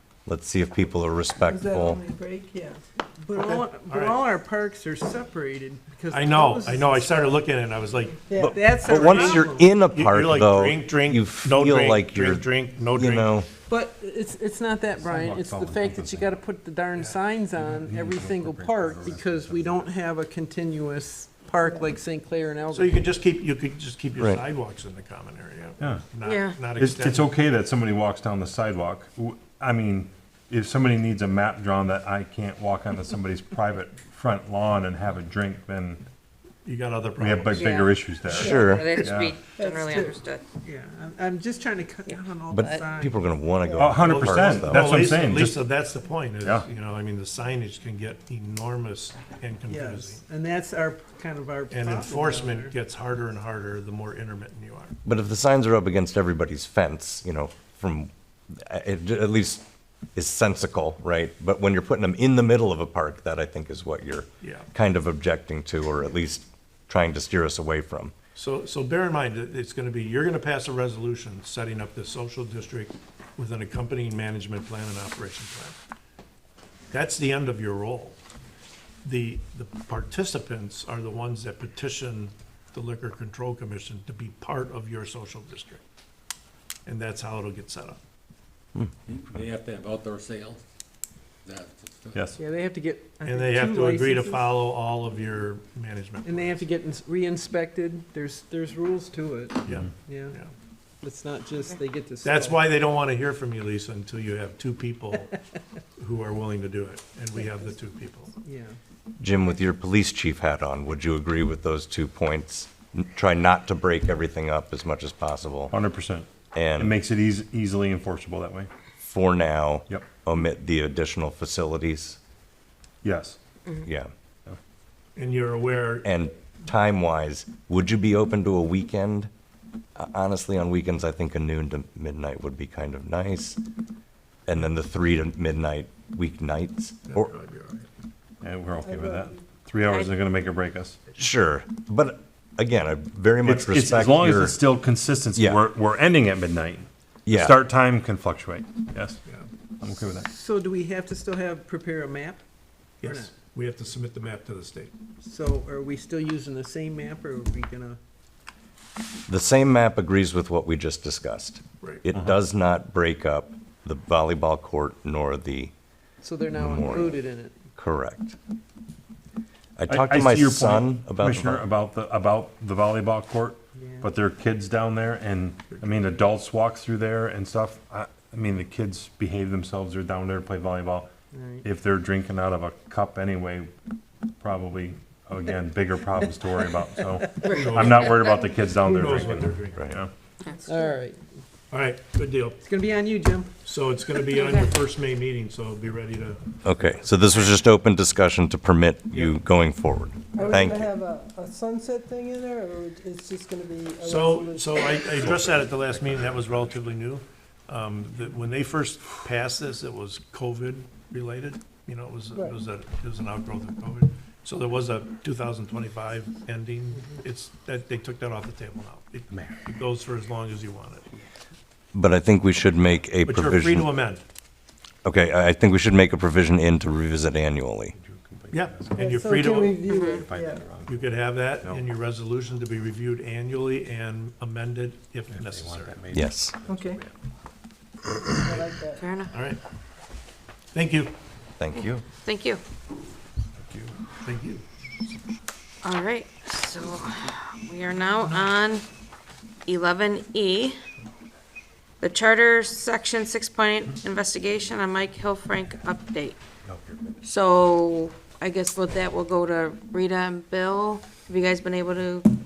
Let's see if people are Is that respectful. only break? Yeah. But all, but right. all our parks are separated because. I know, those- I know, I started looking at it, and I was like, that- But, That's a but once you're problem. in a you're park, like, though, drink, drink, you no feel drink, like drink, you're, drink, no you drink. know, But it's, it's not that, Brian. It's the fact that you gotta put the darn signs Mm-hmm. on every single park because we don't have a continuous park like St. Clair and so you Elgin. could just keep, you could just keep your Right. sidewalks in the common area. Yeah. not- Yeah. Not It's, it's extend, okay that somebody walks down the sidewalk. W- I mean, if somebody needs a map drawn that I can't walk onto somebody's private front lawn and have a drink, then you got other we have big- problems. bigger issues there. sure, That should be Yeah. generally That's understood. Yeah, I'm, I'm just trying to cut down on all the but signs. people are going to want to go. A hundred to parks, percent. though. That's what I'm Lisa- saying, just- Lisa, that's the point, is, Yeah. you know, I mean, the signage can get enormous and confusing. Yes, and that's our, kind of our. And problem enforcement there. gets harder and harder the more intermittent you are. But if the signs are up against everybody's fence, you know, from, it at least is sensical, right? But when you're putting them in the middle of a park, that I think is what you're Yeah. kind of objecting to, or at least trying to steer us away from. So, so bear in mind, that it's gonna be, you're gonna pass a resolution setting up this social district with an accompanying management plan and operation plan. That's the end of your role. The, the participants are the ones that petition the Liquor Control Commission to be part of your social district. And that's how it'll get set up. They have to have outdoor sales. That- Yes. Yeah, they have to get. I And think, they have two to agree to licenses. follow all of your management. And they have to get ins- re-inspected. There's, there's rules to it, Yeah, yeah. yeah. It's not just they get to. That's sell. why they don't wanna hear from you, Lisa, until you have two people who are willing to do it, and we have the two people. Yeah. Jim, with your police chief hat on, would you agree with those two points? N- Try not to break everything up as much as possible, Hundred percent. It and makes it eas- easily enforceable that way. for now, Yep. omit the additional facilities? Yes. Yeah. And you're aware, And time-wise, would you be open to a weekend? Uh, Honestly, on weekends, I think a noon to midnight would be kind of nice. And then the three to midnight weeknights, or, And we're okay with that. Three hours isn't gonna make or break us. sure. But again, I very much It's, it's, respect as long as your, it's still consistent, Yeah. we're, we're ending at midnight. Yeah. Start time can fluctuate. Yes. I'm okay with that. So do we have to still have, prepare a map? Or yes, we have to submit the map to the state. So are we still using the same map or are we gonna? the same map agrees with what we just discussed. Right. It does not break up the volleyball court nor the, So they're now Memorial. included in it. correct. I I- talked I to my see your point, son about, the Commissioner, vol- about the, about the volleyball court, Yeah. but there are kids down there and, I mean, adults walk through there and stuff. I, I mean, the kids behave themselves, they're down there to play volleyball. Right. If they're drinking out of a cup anyway, probably, again, bigger problems to worry about, so. I'm not worried about the kids down Who there knows what they're drinking. drinking? Yeah. All right. All right, good deal. It's gonna be on you, Jim. So it's gonna be on your first May meeting, so be ready to, okay, so this was just open discussion to permit you going forward. Thank you. Are we gonna have a, a sunset thing in there, or it's just gonna be? a so, resolution? so I, I addressed that at the last meeting, that was relatively new. Um, that when they first passed this, it was COVID related, you know, it was, it Right. was a, it was an outgrowth of COVID. So there was a two thousand twenty-five ending, Mm-hmm. it's, that, they took that off the table now. It- It goes for as long as you want it, But I think we should make a but you're free to provision, amend, okay, I I think we should make a provision in to revisit annually. yeah, Yeah, and you're so free can to, we view it? If I did Yeah. it wrong. You could have that No. in your resolution to be reviewed annually and amended if They want necessary. that made. Yes. Okay. I like that. Fair enough. All right. Thank you. Thank you. Thank you. Thank you. All right, so we are now on eleven E. The Charter Section Six Point Investigation on Mike Hillfrank Update. So I guess with that, we'll go to Rita and Bill. Have you guys been able to,